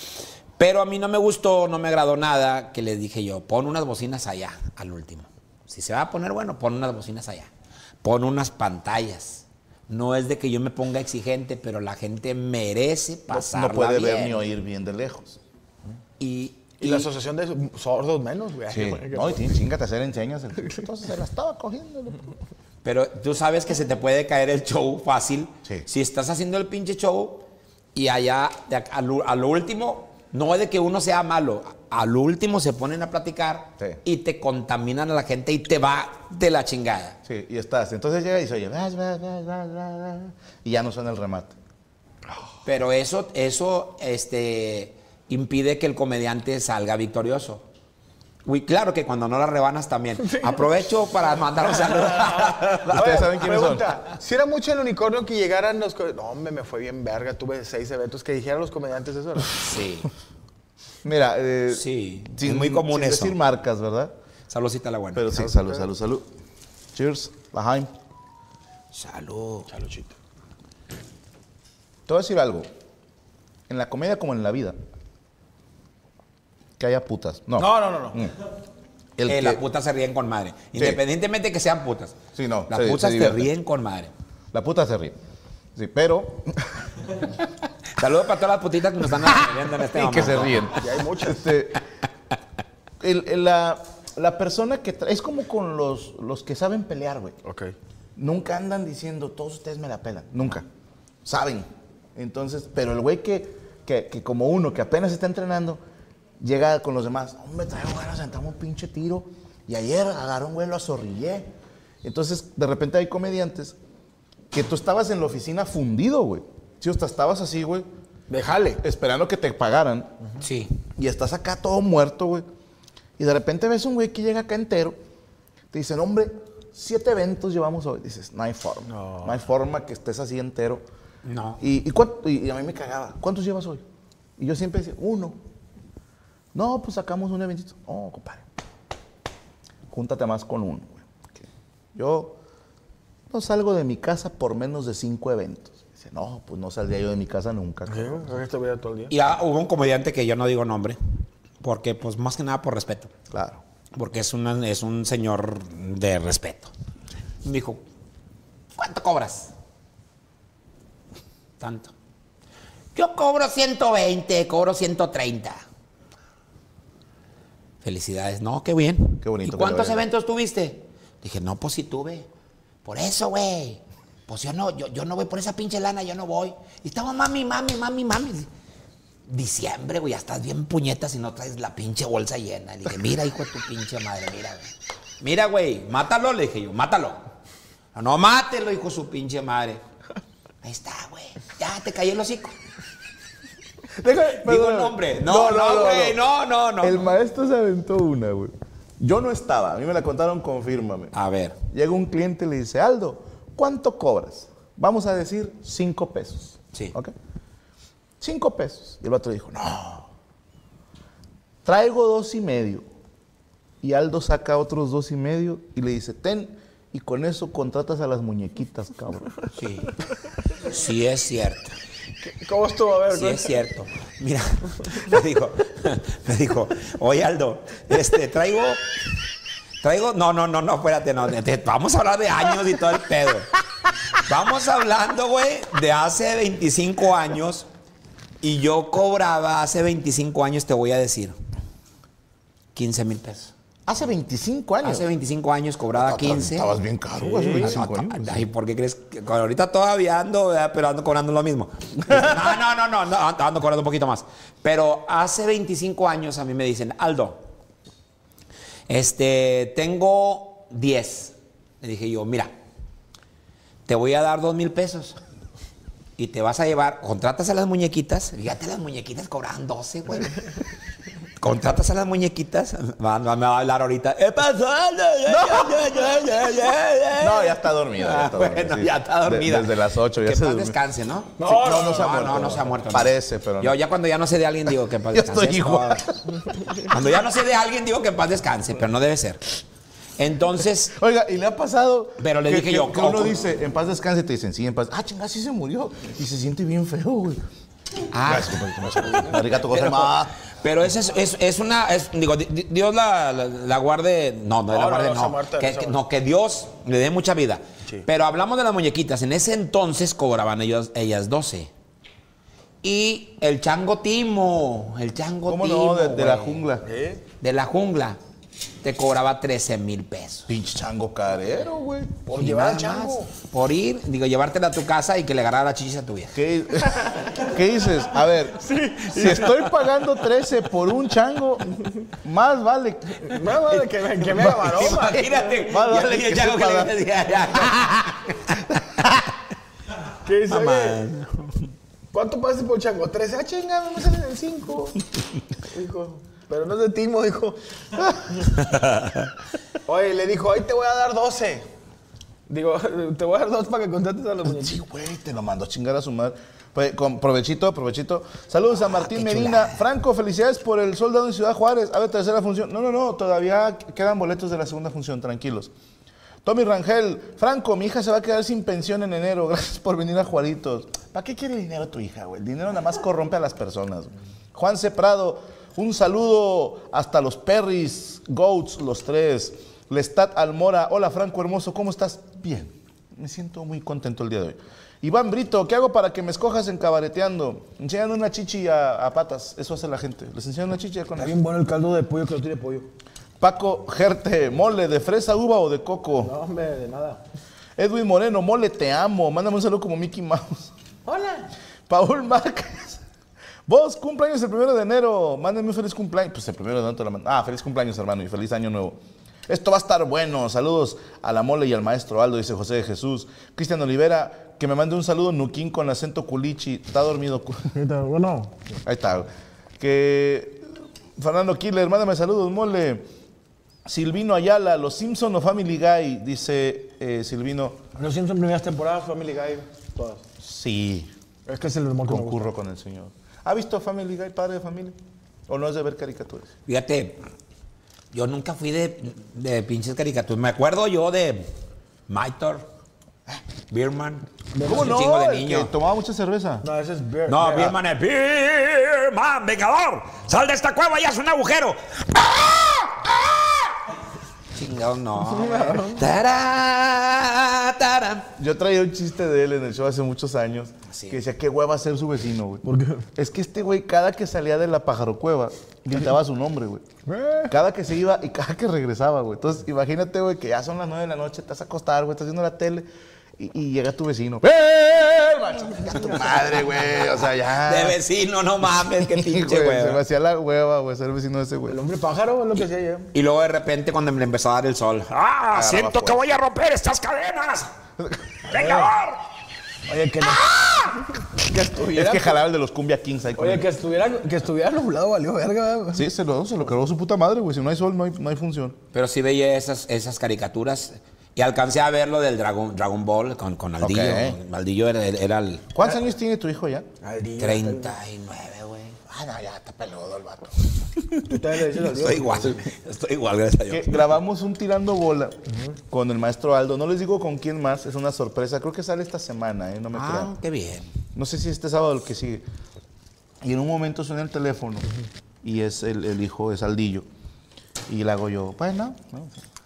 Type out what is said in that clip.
Pero a mí no me gustó, no me agradó nada que les dije yo, pon unas bocinas allá al último. Si se va a poner bueno, pon unas bocinas allá. Pon unas pantallas. No es de que yo me ponga exigente, pero la gente merece pasar. No puede ver ni oír bien de lejos. Y, Y la asociación de sordos menos, güey. Sí. No, y tiene chingate hacer enseñas. el- Entonces se la estaba cogiendo. güey. Pero tú sabes que se te puede caer el show fácil. Sí. Si estás haciendo el pinche show y allá, de ac- a lo, a lo último, no es de que uno sea malo, a lo último se ponen a platicar Sí. y te contaminan a la gente y te va de la chingada. Sí, y estás. Entonces llega y se oye. "Vas, vas, vas, vas, vas, vas", Y ya no suena el remate. Pero eso, eso este, impide que el comediante salga victorioso. Uy, claro que cuando no la rebanas también. Aprovecho para mandar un saludo. ¿Ustedes saben quiénes son? pregunta, Si era mucho el unicornio que llegaran los. co- No, hombre, me fue bien verga. Tuve seis eventos que dijeran los comediantes eso. ¿no? Sí. Mira, eh, Sí, es muy común sin eso. decir marcas, ¿verdad? Saludcita la buena. Pero sí, salud, salud, salud. Cheers, Laheim. Salud. Te voy a decir algo. En la comedia como en la vida, que haya putas. No. Mm. No, no, Eh, no, no. El que que- Eh, las putas se ríen con madre. Independientemente de que sean putas. Sí, no, Las se- se putas te divierten. ríen con madre. La puta se ríe. Sí, pero. Saludos para todas las putitas que nos están viendo en este y momento. que se ríen. Y hay muchas. Este, el- el- la, la persona que. tra- Es como con los, los que saben pelear, güey. Ok. Nunca andan diciendo, todos ustedes me la pelan. Nunca. Saben. Entonces, pero el güey que, que, que como uno que apenas está entrenando, llega con los demás, hombre, traigo ganas de sentarme un pinche tiro. Y ayer agarró un güey, lo azorrillé. Entonces, de repente hay comediantes que tú estabas en la oficina fundido, güey. Si hasta estabas así, güey, Déjale. esperando que te pagaran. Sí. Y estás acá todo muerto, güey. Y de repente ves un güey que llega acá entero. Te dicen, hombre, siete eventos llevamos hoy. Dices, no hay forma. No, hay forma que estés así entero. No. Y, y, cuán- y- y a mí me cagaba. ¿Cuántos llevas hoy? Y yo siempre decía, uno. No, pues sacamos un eventito. Oh, compadre. Júntate más con uno, güey. Que Yo no salgo de mi casa por menos de cinco eventos. Dice, no, pues no saldría yo de mi casa nunca. cabrón". Este voy a ir todo el día. Y ah, hubo un comediante que yo no digo nombre. Porque, pues, más que nada por respeto. Claro. Porque es, una- es un señor de respeto. Me dijo, ¿cuánto cobras? Tanto. Yo cobro 120, cobro 130. Felicidades, no, qué bien. Qué bonito ¿Y que cuántos lo hayan. eventos tuviste? Dije, no, pues sí tuve. Por eso, güey. Pues yo no, yo, yo no voy por esa pinche lana, yo no voy. Y estaba mami, mami, mami, mami. Diciembre, güey, ya estás bien puñetas y no traes la pinche bolsa llena. Le dije, mira, hijo de tu pinche madre, mira, güey. Mira, güey, mátalo, le dije yo, mátalo. No, no, mátelo, hijo de su pinche madre. Ahí está, güey. Ya te cayó el hocico. Digo el nombre. No, no, güey, no, no, no. El maestro se aventó una, güey. Yo no estaba, a mí me la contaron, confírmame. A ver. Llega un cliente y le dice, Aldo, ¿cuánto cobras? Vamos a decir cinco pesos. Sí. ¿Ok? Cinco pesos. Y el otro dijo, no. Traigo dos y medio. Y Aldo saca otros dos y medio y le dice, ten, y con eso contratas a las muñequitas, cabrón. Sí. Sí es cierto. ¿Cómo estuvo? A ver, Sí es cierto. Mira, me dijo, me dijo, oye Aldo, este, traigo, traigo, no, no, no, no, espérate, no, te- te- vamos a hablar de años y todo el pedo. Vamos hablando, güey, de hace 25 años y yo cobraba hace 25 años, te voy a decir, 15 mil pesos. Hace 25 años. Ah, Hace 25 años cobraba 15. Estabas bien caro, güey, hace 25 Ah, años. Ay, ¿por qué crees? que co- ahorita todavía ando, ¿verdad? pero ando cobrando lo mismo. No, no, no, no, no, ando ando cobrando un poquito más. Pero hace 25 años a mí me dicen, Aldo, este, tengo 10. Le dije yo, mira, te voy a dar dos mil pesos. Y te vas a llevar, contratas a las muñequitas, fíjate, las muñequitas cobraban 12, güey. Contratas a las muñequitas, va- va- me va a hablar ahorita. ¿Qué pasó? No, ya está dormida. ya Ah, está dormida, bueno, sí. ya está De- dormida. desde las 8 ya que se paz durmió. descanse, ¿no? No, no, no se ha muerto. No, no se ha muerto. no. Parece, pero no. Yo ya cuando ya no sé de alguien digo que en paz Yo descanse. estoy es igual. todo. Cuando ya no sé de alguien digo que en paz descanse, pero no debe ser. Entonces, Oiga, y le ha pasado. Pero le que- dije que- yo, que uno ¿cómo? dice, en paz descanse, y te dicen, sí, en paz. Ah, chingada, sí se murió. Y se siente bien feo, güey. ah, pues, Arigato, gozaimasu. Pero esa es, es- es una. es- digo, di- di- Dios la, la- la guarde. No, no, la no, guarde, no, no. esa muerte, que, esa que- muerte. no, que Dios le dé mucha vida. Pero hablamos de las muñequitas. En ese entonces cobraban ellos, ellas 12. Y el chango timo. El chango ¿Cómo timo. no? De, de la güey. ¿Eh? jungla. De la jungla. Te cobraba 13 mil pesos. Pinche chango carero, güey. Por Y llevar al nada más, chango. Por ir, digo, llevártela a tu casa y que le agarrara la chichis a tu vieja. ¿Qué, qué dices? A ver, si estoy pagando 13 por un chango, más vale. No, no, que me, que me haga varón. Imagínate. Más ya vale le dije que chango que sepa le decía, ya. ¿Qué dice? Mamá. oye, ¿Cuánto pagaste por chango? Tres. Ah, chinga, me salen en cinco. Dijo, pero no es de timo, dijo. Oye, le dijo, ahí te voy a dar doce. Digo, te voy a dar dos para que contrates a los muñequitos. Sí, güey, te lo mando a chingar a su madre. Pues, con provechito, provechito. Saludos a Martín Ah, qué Medina. chulada. Franco, felicidades por el soldado en Ciudad Juárez. A ver, tercera función. No, no, no, todavía quedan boletos de la segunda función, tranquilos. Tommy Rangel, Franco, mi hija se va a quedar sin pensión en enero. Gracias por venir a Juaritos. ¿Para qué quiere dinero tu hija, güey? El dinero nada más corrompe a las personas. güey. Juan C. Prado, un saludo hasta los Perris, Goats, los tres. Lestat Almora, hola Franco hermoso, ¿cómo estás? Bien, me siento muy contento el día de hoy. Iván Brito, ¿qué hago para que me escojas en cabareteando? Enseñan una chichi a, a patas, eso hace la gente. Les enseñan una chichi ya con eso. bueno el caldo de pollo que no tiene pollo. Paco Gerte, mole de fresa, uva o de coco. No, hombre, de nada. Edwin Moreno, mole, te amo. Mándame un saludo como Mickey Mouse. Hola. Paul Márquez. Vos, cumpleaños el primero de enero. Mándame un feliz cumpleaños. Pues el primero de enero te la mando. Ah, feliz cumpleaños, hermano, y feliz año nuevo. Esto va a estar bueno. Saludos a la mole y al maestro Aldo, dice José de Jesús. Cristian Olivera, que me mande un saludo Nuquín con acento culichi. Está dormido. cu- Bueno. Ahí está. Que Fernando Killer, mándame saludos, mole. Silvino Ayala, Los Simpson o Family Guy, dice eh, Silvino. Los Simpson primeras temporadas, Family Guy, todas. Sí, Es que es el humor que me gusta. concurro con el señor. ¿Ha visto Family Guy, padre de familia? ¿O no es de ver caricaturas? Fíjate, yo nunca fui de, de pinches caricaturas. Me acuerdo yo de Maitor, Birman. ¿Cómo un no? Chingo de El niño. Que tomaba mucha cerveza. No, ese es Bear. No, Bear. Birman es Birman, vengador. Sal de esta cueva y haz un agujero. ¡Ah! ¡Ah! Chingado, no. Tará, tará. Yo traía un chiste de él en el show hace muchos años que decía qué hueva ser su vecino, güey. ¿Por qué? Es que este güey, cada que salía de la pájaro cueva, gritaba su nombre, güey. Cada que se iba y cada que regresaba, güey. Entonces, imagínate, güey, que ya son las 9 de la noche, te vas a acostar, güey, estás viendo la tele y, y llega tu vecino. ¡Eh, macho! Ya tu madre, güey. O sea, ya. De vecino, no mames, qué pinche, güey. Se me güey. hacía la hueva, güey, ser vecino de ese güey. El hombre pájaro es lo que hacía ayer. Y luego de repente cuando me empezó a dar el sol. ¡Ah! Siento que voy a romper estas cadenas. ¡Vengador! Oye, que, que estuviera. ¡Ah! Es que jalaba el de los Cumbia Kings ahí con Oye, él. que estuviera, que estuviera nublado, valió verga. güey. Sí, se lo, se lo cargó su puta madre, güey. Si no hay sol, no hay, no hay función. Pero sí veía esas, esas caricaturas. Y alcancé a ver lo del Dragon, Dragon Ball con, con Aldillo. Ok. Aldillo era, era el ¿Cuántos años tiene tu hijo ya? 39, güey. Ah, no, ya está peludo el vato. Tú también le dices al Estoy Dios. igual. Estoy igual, gracias a Que Dios. grabamos un tirando bola con el maestro Aldo. No les digo con quién más, es una sorpresa. Creo que sale esta semana, ¿eh? No me Ah, crean. qué bien. No sé si este sábado o el que sigue. Y en un momento suena el teléfono y es el, el hijo de Saldillo. Y le hago yo, bueno, no.